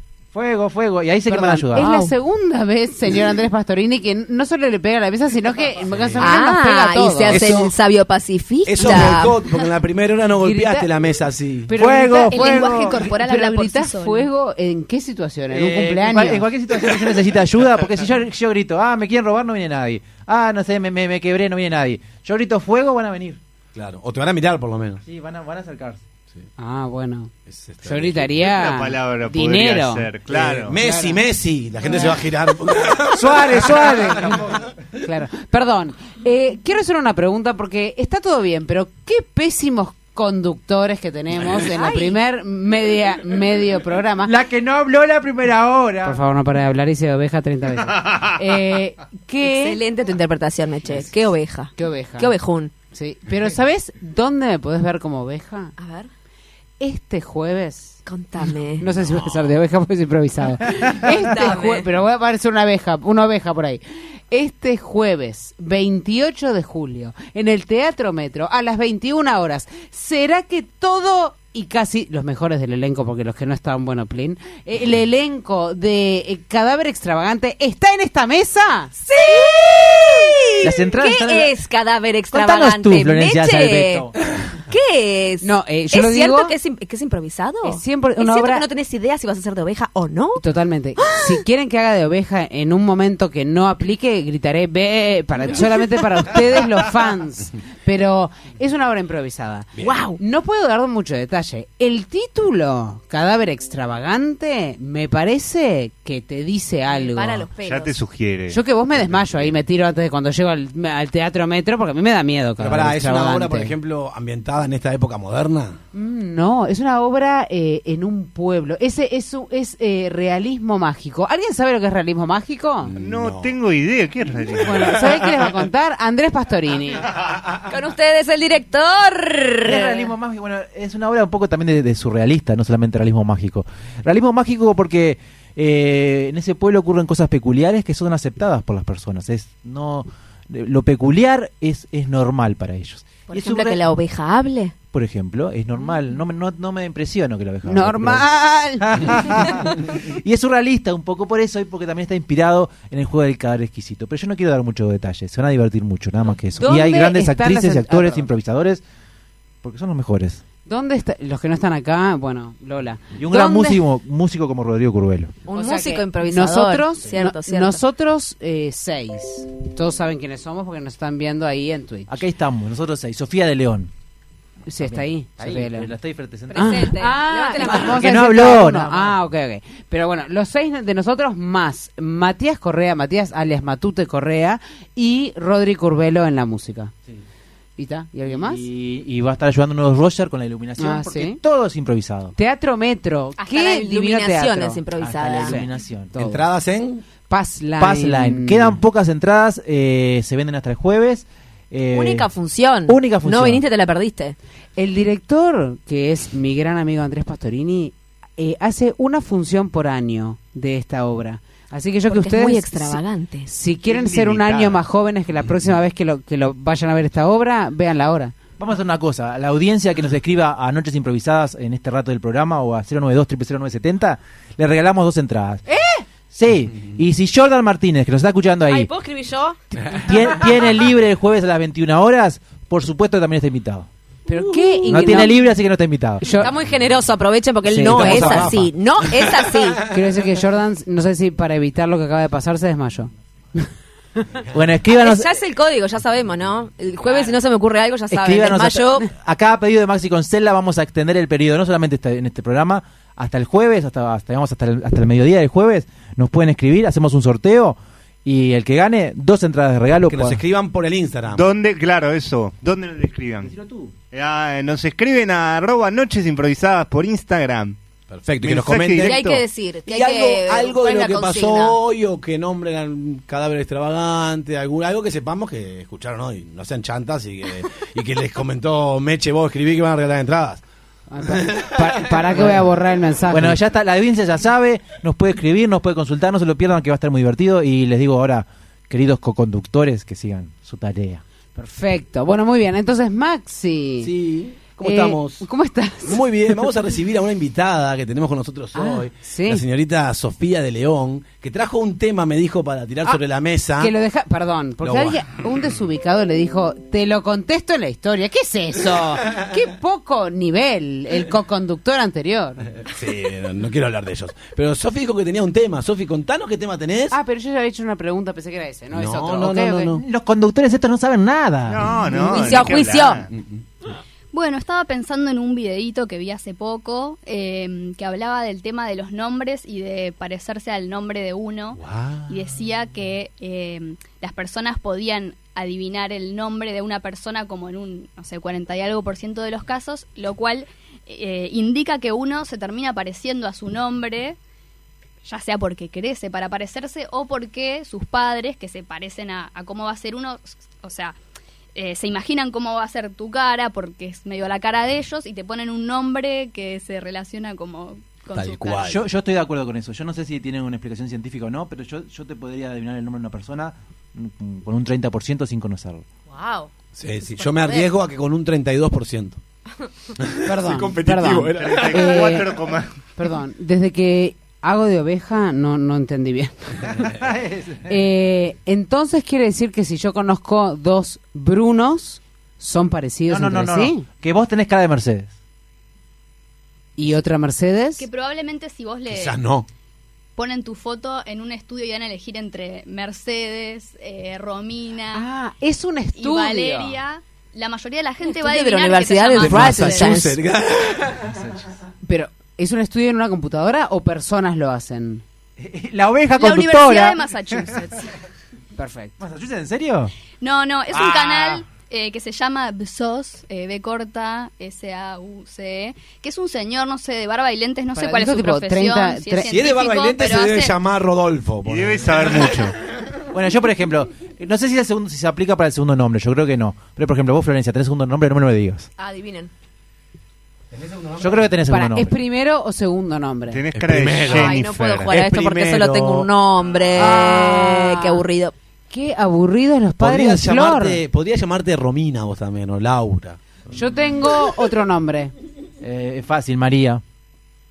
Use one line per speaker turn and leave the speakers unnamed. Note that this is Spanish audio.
Fuego, fuego. Y ahí sé que me van a
Perdón,
ayudar. Ah.
Es la
Au.
segunda vez, señor Andrés Pastorini, que no solo le pega a la mesa, sino que en vacaciones nos pega a
Ah, y
todos.
se hace
Eso-
el sabio pacifista.
Eso me cot, porque en la primera hora no golpeaste
Grita-
la mesa así.
Pero
Fuego,
grita-
El lenguaje corporal
Pero
habla por sí
gritas
solo.
fuego en qué situación, en un
Eh, en
cumpleaños.
cual- en cualquier situación que yo necesite ayuda, porque si yo, yo grito, ah, me quieren robar, no viene nadie. Ah, no sé, me, me- me quebré, no viene nadie. Yo grito fuego, van a venir.
Claro, o te van a mirar por lo menos.
Sí, van a, van a acercarse.
Ah, bueno.
Es
Yo
estrategia. Eh,
gritaría.
Una palabra
dinero.
podría ser, claro.
Messi, Messi. La gente se va a girar.
Suárez, Suárez.
Claro. Perdón. Eh, quiero hacer una pregunta porque está todo bien, pero qué pésimos conductores que tenemos en la primer media medio programa.
La que no habló la primera
Por
hora.
favor, no para de hablar y se oveja 30 veces. Eh, ¿qué,
Excelente tu interpretación, Meche. Qué oveja.
qué oveja?
Qué ovejón.
Sí. Pero ¿sabes dónde me podés ver como oveja?
A ver,
Este jueves.
contame.
No sé si voy a ser de oveja porque es improvisado. Este
Dame.
jue- pero voy a aparecer una abeja, una oveja por ahí. Este jueves 28 de julio, en el Teatro Metro, a las 21 horas, será que todo y casi los mejores del elenco, porque los que no estaban, bueno, Plin, eh, el elenco de eh, Cadáver Extravagante está en esta mesa.
¡Sí!
Las entradas están en la-
¿Qué es cadáver
Contanos
extravagante?
tú, Florencia
Meche?
Salveto.
¿Qué es?
No, eh, yo
¿Es
lo
cierto
digo-
que es, im- que es improvisado?
Es siempre una
cierto
obra-
que no tenés idea si vas a ser de oveja o no?
Totalmente. Si quieren que haga de oveja en un momento que no aplique, gritaré ve para solamente para ustedes los fans. Pero es una obra improvisada.
¡Wow!
No puedo dar mucho detalle. El título, Cadáver Extravagante, me parece que te dice algo.
Para los pelos.
Ya te sugiere.
Yo que vos me desmayo ahí, me tiro antes de cuando llego al, al teatro metro, porque a mí me da miedo.
Pero
Cadáver
pará, ¿es una obra,
Extravagante.
por ejemplo, ambientada en esta época moderna?
Mm, No, es una obra eh, en un pueblo. Ese es, un- es eh, realismo mágico. ¿Alguien sabe lo que es realismo mágico?
no, tengo idea. ¿Qué es realidad?
Bueno, ¿sabés qué les va a contar? Andrés Pastorini.
Con
eh.
ustedes el director.
Es realismo mágico, bueno, es una obra un poco también de, de surrealista, no solamente realismo mágico. Realismo mágico porque eh, en ese pueblo ocurren cosas peculiares que son aceptadas por las personas. Es no lo peculiar es, es normal para ellos.
Por
Y es
ejemplo,
un re-
que la oveja hable.
por ejemplo, es normal, no, me- no, no me impresiono que la oveja hable,
Normal.
pero- y es surrealista un poco por eso y porque también está inspirado en el juego del cadáver exquisito. Pero yo no quiero dar muchos detalles, se van a divertir mucho, nada más que eso. Y
¿Dónde
hay grandes
están
actrices
las
y
en-
actores,
Ah, perdón.
improvisadores, porque son los mejores.
¿Dónde están los que no están acá? Bueno, Lola.
Y un gran
¿Dónde-
músico, músico como Rodrigo Curbelo.
Un
O sea
músico
que
improvisador.
Nosotros,
Cierto,
no-
cierto.
nosotros eh, seis. Todos saben quiénes somos porque nos están viendo ahí en Twitch.
Acá estamos, nosotros seis. Sofía de León.
Sí, está ahí. Sofía de León.
la estoy presentando.
Ah,
Presente.
ah,
Levante la
vamos
mano.
a
Que no
decir
habló,
cada uno.
no.
Ah, ok, ok. Pero bueno, los seis de nosotros más Matías Correa, Matías alias Matute Correa y Rodri Curbelo en la música. ¿Y está? ¿Y alguien más?
Y, y va a estar ayudándonos Roger con la iluminación
Ah,
porque
sí.
todo es improvisado.
Teatro Metro.
Hasta
¿Qué
la
divino
iluminación
teatro?
es improvisada.
Hasta la iluminación.
Todo.
¿Entradas en?
Pass Line.
Pass Line. Quedan pocas entradas, eh, se venden hasta el jueves. eh,
Única función.
Única función.
No viniste, te la perdiste.
El director, que es mi gran amigo Andrés Pastorini, eh, hace una función por año de esta obra. Así que yo
Porque
que ustedes...
es muy
si-
extravagante.
Si quieren
Qué
ser un
limitada.
año más jóvenes que la próxima vez que lo, que lo vayan a ver esta obra, vean la hora.
Vamos a hacer una cosa. La audiencia que nos escriba a Noches Improvisadas en este rato del programa o a 092-000970, le regalamos dos entradas. ¿Eh? Sí. Y si Jordan Martínez, que nos está escuchando ahí,
¿puedo escribir yo?
tiene, tiene libre el jueves a las 21 horas, por supuesto que también está invitado.
Pero qué
No
igno-
tiene libre, así que no está invitado.
Yo-
Está muy generoso, aprovechen porque él
Sí,
no
estamos
es
a Rafa.
así. No es así.
Quiero decir que Jordan, no sé si para evitar lo que acaba de pasar, se desmayó. Ah,
Bueno, escríbanos.
Ya es el código, ya sabemos, ¿no? El jueves, si no se me ocurre algo, ya saben. En
Escríbanos
mayo,
hasta- a cada pedido de Maxi Concella vamos a extender el periodo, no solamente esta- en este programa, hasta el jueves, hasta, hasta, digamos, hasta, el, hasta el mediodía del jueves, nos pueden escribir, hacemos un sorteo y el que gane, dos entradas de regalo.
Que nos
pa-
escriban por el Instagram.
¿Dónde? Claro, eso. ¿Dónde nos escriban? Ah, nos escriben a arroba noches improvisadas por Instagram.
Perfecto, y que nos
Mensaje
comenten.
¿qué hay
directo.
que decir? ¿Qué
Y
hay que-
algo, algo
cuál
de
es
lo
la
que pasó
consigna?
hoy o que nombren a un cadáver extravagante, algún, algo que sepamos que escucharon hoy. No sean chantas y que, y que les comentó Meche, vos escribí que van a regalar entradas.
Ah, pa- pa- para que voy a borrar el mensaje.
Bueno, ya está, la audiencia ya sabe, nos puede escribir, nos puede consultar, no se lo pierdan que va a estar muy divertido y les digo ahora, queridos coconductores, que sigan su tarea.
Perfecto. Bueno, muy bien. Entonces, Maxi.
Sí, ¿cómo
eh,
estamos?
¿Cómo estás?
Muy bien, vamos a recibir a una invitada que tenemos con nosotros
Ah,
hoy,
sí.
la señorita Sofía de León, que trajo un tema, me dijo, para tirar sobre la mesa.
Que lo deja, perdón, porque
No,
alguien- un desubicado le dijo, te lo contesto en la historia. ¿Qué es eso? Qué poco nivel el co-conductor anterior.
Sí, no, no quiero hablar de ellos. Pero Sofi dijo que tenía un tema. Sofi, contanos qué tema tenés.
Ah, pero yo ya había hecho una pregunta, pensé que era ese, no, es
No,
otro.
no,
Ok,
no, no,
ok.
no.
Los conductores estos no saben nada.
No, no.
Juicio,
ni que
juicio.
hablar.
Bueno, estaba pensando en un videíto que vi hace poco eh, que hablaba del tema de los nombres y de parecerse al nombre de uno. Y decía que eh, las personas podían adivinar el nombre de una persona como en un, no sé, 40 y algo por ciento de los casos, lo cual eh, indica que uno se termina pareciendo a su nombre, ya sea porque crece para parecerse o porque sus padres, que se parecen a, a cómo va a ser uno, o sea, eh, se imaginan cómo va a ser tu cara porque es medio la cara de ellos y te ponen un nombre que se relaciona como con
Tal
su
cual.
cara.
Yo, yo estoy de acuerdo con eso. Yo no sé si tienen una explicación científica o no, pero yo, yo te podría adivinar el nombre de una persona mm, con un 30% sin conocerlo.
Wow.
Sí, sí, Eh, yo me arriesgo a que con un 32%.
Perdón.
competitivo,
perdón. Eh,
34, coma-
Perdón, desde que hago de oveja no, no entendí bien. Eh, entonces quiere decir que si yo conozco dos Brunos, son
No,
parecidos
no, no,
entre
no,
sí.
no. Que vos tenés cara de Mercedes.
Y otra Mercedes.
Que eh, probablemente si vos le...
Quizás no.
ponen tu foto en un estudio y van a elegir entre Mercedes, eh, Romina
Ah, es un
y
estudio.
Valeria. La mayoría de la gente va a
estudio de la Universidad
adivinar que te
de
llamas
Massachusetts.
Mercedes.
Pero, ¿es un estudio en una computadora o personas lo hacen?
La oveja
La Universidad
conductora.
de Massachusetts.
Perfecto.
¿Massachusetts, en serio?
No, no, es un
Ah.
canal eh, que se llama BSOS, eh, B corta, S-A-U-C, E, que es un señor, no sé, de barba y lentes, no
Para
sé cuál es
mí
su
son tipo
profesión.
30,
si
tre-
es,
Si es de barba y
científico,
lentes, se
pero
debe
hace-
llamar Rodolfo.
Y
por
debes saber mucho.
Bueno, yo por ejemplo, no sé si, el segundo, si se aplica para el segundo nombre, yo creo que no. Pero por ejemplo, vos Florencia, tenés segundo nombre, no me lo digas.
Ah, Adivinen.
Yo creo que tenés segundo
Para,
nombre.
¿Es primero o segundo nombre?
Tenés
El
cara de
primero.
Jennifer.
Ay, no puedo jugar
Es
a esto porque
primero.
solo tengo un nombre.
Ah.
Qué aburrido.
Qué aburridos los padres de
Podrías
Flor.
llamarte, podrías llamarte Romina vos también, o Laura.
Yo tengo otro nombre.
Eh, es fácil, María.